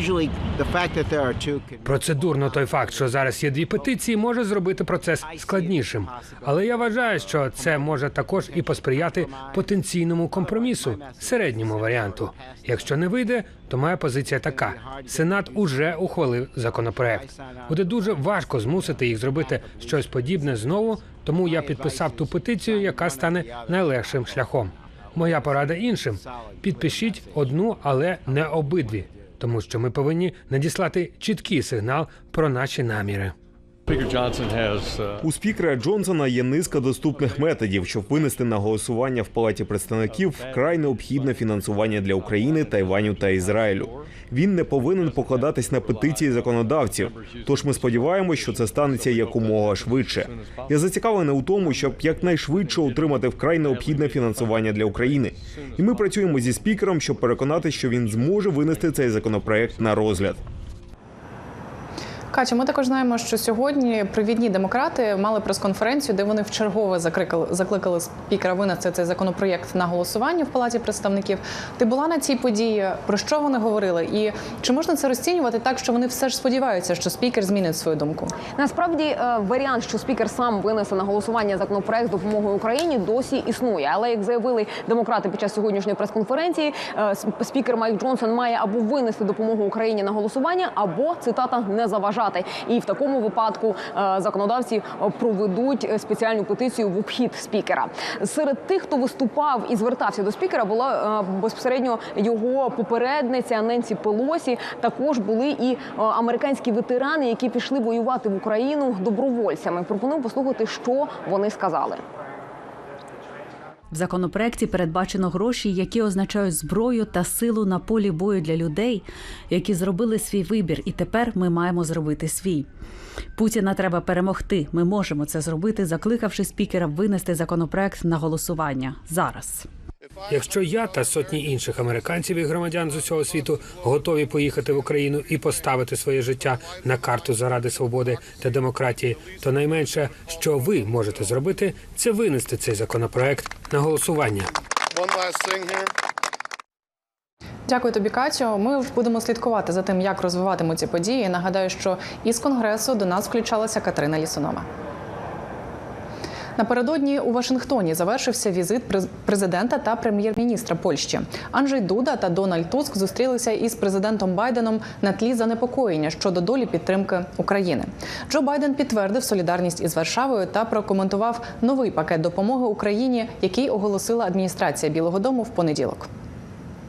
Процедурно той факт, що зараз є дві петиції, може зробити процес складнішим. Але я вважаю, що це може також і посприяти потенційному компромісу, середньому варіанту. Якщо не вийде, то моя позиція така: Сенат уже ухвалив законопроект. Буде дуже важко змусити їх зробити щось подібне знову, тому я підписав ту петицію, яка стане найлегшим шляхом. Моя порада іншим: підпишіть одну, але не обидві, тому що ми повинні надіслати чіткий сигнал про наші наміри. У спікера Джонсона є низка доступних методів, щоб винести на голосування в палаті представників вкрай необхідне фінансування для України, Тайваню та Ізраїлю. Він не повинен покладатись на петиції законодавців. Тож ми сподіваємося, що це станеться якомога швидше. Я зацікавлений у тому, щоб якнайшвидше отримати вкрай необхідне фінансування для України. І ми працюємо зі спікером, щоб переконати, що він зможе винести цей законопроект на розгляд. Катя, ми також знаємо, що сьогодні провідні демократи мали прес-конференцію, де вони вчергове закликали, закликали спікера винести цей законопроєкт на голосування в палаті представників. Ти була на цій події? Про що вони говорили? І чи можна це розцінювати так, що вони все ж сподіваються, що спікер змінить свою думку? Насправді е, варіант, що спікер сам винесе на голосування законопроект допомогою Україні, досі існує. Але як заявили демократи під час сьогоднішньої прес-конференції, е, спікер Майк Джонсон має або винести допомогу Україні на голосування, або цитата не заважати. І в такому випадку е, законодавці е, проведуть е, спеціальну петицію в обхід спікера. Серед тих, хто виступав і звертався до спікера, була безпосередньо його попередниця Ненсі Пелосі. Також були і американські ветерани, які пішли воювати в Україну добровольцями. Пропоную послухати, що вони сказали. В законопроекті передбачено гроші, які означають зброю та силу на полі бою для людей, які зробили свій вибір, і тепер ми маємо зробити свій. Путіна треба перемогти. Ми можемо це зробити, закликавши спікера винести законопроект на голосування зараз. Якщо я та сотні інших американців і громадян з усього світу готові поїхати в Україну і поставити своє життя на карту заради свободи та демократії, то найменше, що ви можете зробити, це винести цей законопроект на голосування. Дякую тобі, Катю. Ми будемо слідкувати за тим, як розвиватимуть ці події. Нагадаю, що із конгресу до нас включалася Катерина Лісунова. Напередодні у Вашингтоні завершився візит президента та прем'єр-міністра Польщі. Анджей Дуда та Дональд Туск зустрілися із президентом Байденом на тлі занепокоєння щодо долі підтримки України. Джо Байден підтвердив солідарність із Варшавою та прокоментував новий пакет допомоги Україні, який оголосила адміністрація Білого Дому в понеділок.